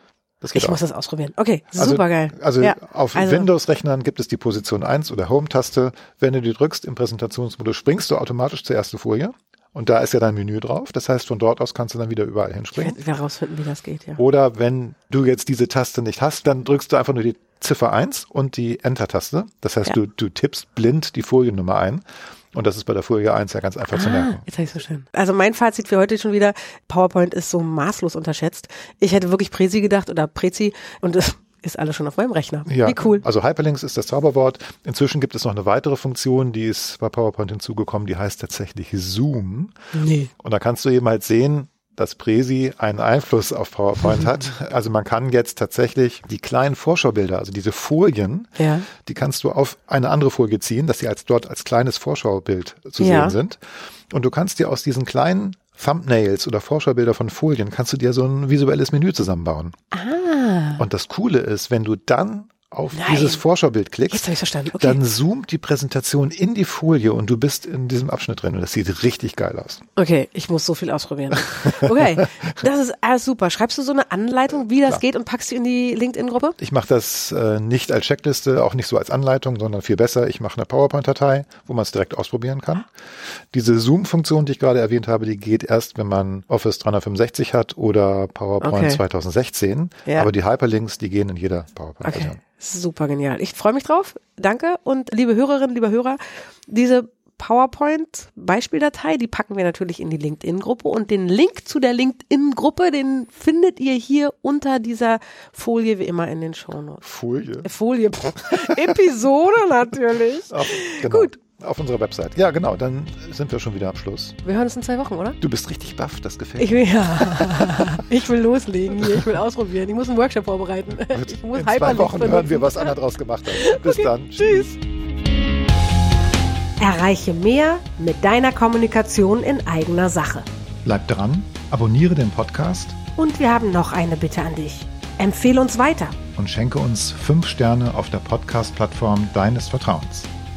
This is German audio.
Das geht Ich auch. muss das ausprobieren. Okay. Also- Supergeil. Also ja. auf Also- Windows-Rechnern gibt es die Position 1 oder Home-Taste. Wenn du die drückst im Präsentationsmodus, springst du automatisch zur ersten Folie. Und da ist ja dein Menü drauf. Das heißt, von dort aus kannst du dann wieder überall hinspringen. Ich werde herausfinden, wie das geht, ja. Oder wenn du jetzt diese Taste nicht hast, dann drückst du einfach nur die Ziffer 1 und die Enter-Taste. Das heißt, Ja. du, du tippst blind die Foliennummer ein. Und das ist bei der Folie 1 ja ganz einfach zu merken. Ah, Jetzt habe ich verstanden. Also mein Fazit für heute schon wieder, PowerPoint ist so maßlos unterschätzt. Ich hätte wirklich Prezi gedacht oder Prezi und es ist alles schon auf meinem Rechner. Ja, Wie cool. also Hyperlinks ist das Zauberwort. Inzwischen gibt es noch eine weitere Funktion, die ist bei PowerPoint hinzugekommen, die heißt tatsächlich Zoom. Nee. Und da kannst du eben halt sehen, dass Presi einen Einfluss auf PowerPoint hat. Also man kann jetzt tatsächlich die kleinen Vorschaubilder, also diese Folien, Ja. die kannst du auf eine andere Folie ziehen, dass sie als dort als kleines Vorschaubild zu Ja. sehen sind. Und du kannst dir aus diesen kleinen Thumbnails oder Vorschaubilder von Folien kannst du dir so ein visuelles Menü zusammenbauen. Ah. Und das Coole ist, wenn du dann auf Nein. dieses Vorschaubild Jetzt klickst, habe ich verstanden. Okay. dann zoomt die Präsentation in die Folie und du bist in diesem Abschnitt drin. Und das sieht richtig geil aus. okay, ich muss so viel ausprobieren. Okay, das ist alles super. Schreibst du so eine Anleitung, wie das geht und packst sie in die LinkedIn-Gruppe? Ich mache das äh, nicht als Checkliste, auch nicht so als Anleitung, sondern viel besser. Ich mache eine PowerPoint-Datei, wo man es direkt ausprobieren kann. Diese Zoom-Funktion, die ich gerade erwähnt habe, die geht erst, wenn man Office 365 hat oder PowerPoint Okay. 2016. Ja. Aber die Hyperlinks, die gehen in jeder PowerPoint. Also, Okay, datei super genial. Ich freue mich drauf. Danke. Und liebe Hörerinnen, lieber Hörer, diese PowerPoint-Beispieldatei, die packen wir natürlich in die LinkedIn-Gruppe. Und den Link zu der LinkedIn-Gruppe, den findet ihr hier unter dieser Folie, wie immer in den Shownotes. Folie. Äh, Folie, pff, Episode natürlich. Auf, genau, Gut. Auf unserer Website. Ja, genau. Dann sind wir schon wieder am Schluss. Wir hören uns in zwei Wochen, oder? Du bist richtig baff, das gefällt Ich will, ja, ich will loslegen hier, ich will ausprobieren, ich muss einen Workshop vorbereiten. mir. Ich muss in zwei Hyperlink Wochen hören wir, benutzen. was Anna draus gemacht hat. Bis Okay, dann. tschüss. Erreiche mehr mit deiner Kommunikation in eigener Sache. Bleib dran, abonniere den Podcast Und wir haben noch eine Bitte an dich. Empfehle uns weiter. und schenke uns 5 Sterne auf der Podcast-Plattform deines Vertrauens.